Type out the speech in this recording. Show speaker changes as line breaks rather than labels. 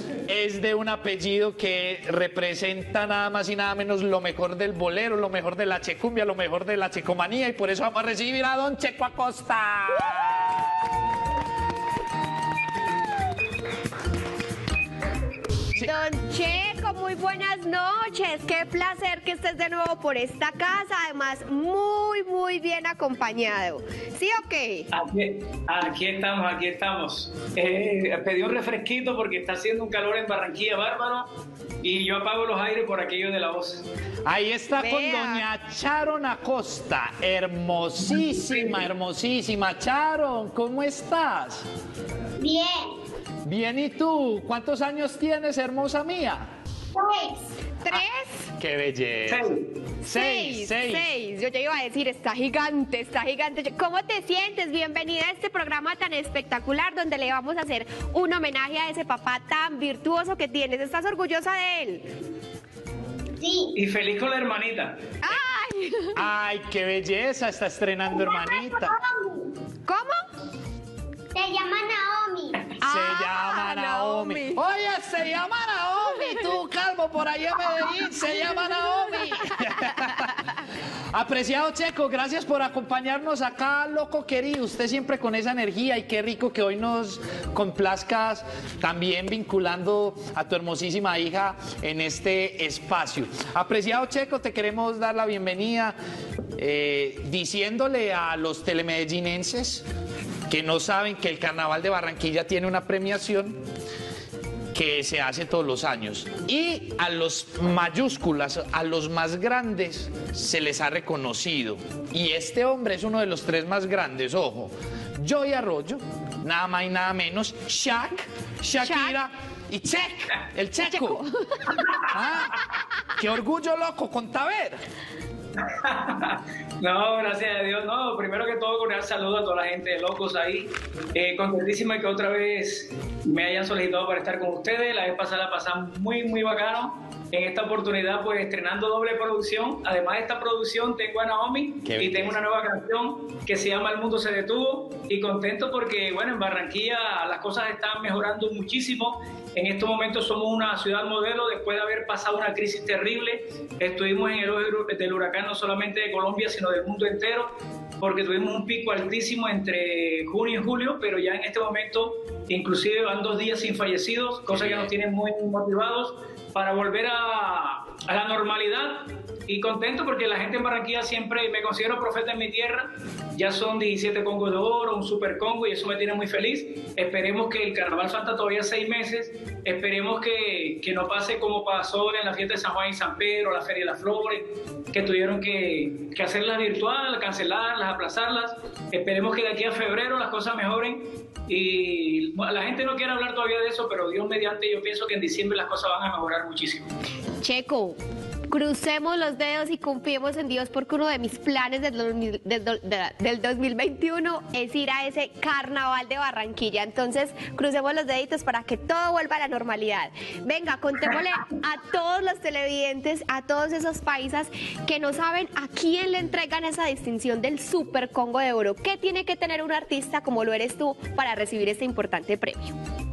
Es de un apellido que representa nada más y nada menos lo mejor del bolero, lo mejor de la checumbia, lo mejor de la checomanía y por eso vamos a recibir a Don Checo Acosta.
Don Checo, muy buenas noches. Qué placer que estés de nuevo por esta casa. Además, muy, muy bien acompañado. ¿Sí o qué?
Aquí, aquí estamos, aquí estamos. Eh, pedí un refresquito porque está haciendo un calor en Barranquilla bárbaro y yo apago los aires por aquello de la voz.
Ahí está con doña Charon Acosta, hermosísima, hermosísima. Charon, ¿cómo estás?
Bien.
Bien, ¿y tú? ¿Cuántos años tienes, hermosa mía?
Pues,
¿Tres?
¡Qué belleza! Seis, seis.
seis. Yo ya iba a decir, está gigante, está gigante. ¿Cómo te sientes? Bienvenida a este programa tan espectacular donde le vamos a hacer un homenaje a ese papá tan virtuoso que tienes. ¿Estás orgullosa de él?
sí.
Y feliz con la hermanita.
¡Ay!
¡Ay, qué belleza! Está estrenando hermanita.
¿Cómo?
Se llama Naomi.
Se
Ah,
llama Naomi.
Naomi.
Oye, se llama Naomi. Tú, calvo, por ahí en Medellín. Se llama Naomi. Apreciado Checo, gracias por acompañarnos acá, loco querido. Usted siempre con esa energía y qué rico que hoy nos complazcas también vinculando a tu hermosísima hija en este espacio. Apreciado Checo, te queremos dar la bienvenida eh, diciéndole a los telemedellinenses que no saben que el Carnaval de Barranquilla tiene una premiación que se hace todos los años. Y a los mayúsculas, a los más grandes, se les ha reconocido. Y este hombre es uno de los tres más grandes, ojo. Joy Arroyo, nada más y nada menos, Shaq, Shakira y Check, el Checo. Ah, ¡Qué orgullo loco, Contaver!
No, gracias a Dios. No, primero que todo, cordial saludo a toda la gente de Locos ahí. Eh, contentísima que otra vez me hayan solicitado para estar con ustedes. La vez pasada la pasamos muy, muy bacano. En esta oportunidad, pues estrenando doble producción. Además de esta producción, tengo a Naomi
Qué
y tengo una nueva canción que se llama El Mundo se detuvo. Y contento porque, bueno, en Barranquilla las cosas están mejorando muchísimo. En estos momentos somos una ciudad modelo después de haber pasado una crisis terrible. Estuvimos en el ojo del huracán no solamente de Colombia, sino del mundo entero, porque tuvimos un pico altísimo entre junio y julio, pero ya en este momento inclusive van dos días sin fallecidos, cosa que nos tiene muy motivados para volver a, la normalidad y contento porque la gente en Barranquilla siempre me considero profeta en mi tierra. Ya son 17 congos de oro, un super congo y eso me tiene muy feliz. Esperemos que el carnaval falta todavía seis meses. Esperemos que, que no pase como pasó en la fiesta de San Juan y San Pedro, la Feria de las Flores, que tuvieron que, que hacerlas virtual, cancelarlas, aplazarlas. Esperemos que de aquí a febrero las cosas mejoren. Y la gente no quiere hablar todavía de eso, pero Dios mediante, yo pienso que en diciembre las cosas van a mejorar muchísimo.
Checo, crucemos los dedos y confiemos en Dios porque uno de mis planes del, 2000 del do- de- del 2021 es ir a ese carnaval de Barranquilla. Entonces, crucemos los deditos para que todo vuelva a la normalidad. Venga, contémosle a todos los televidentes, a todos esos paisas que no saben a quién le entregan esa distinción del Super Congo de Oro. ¿Qué tiene que tener un artista como lo eres tú para recibir este importante premio?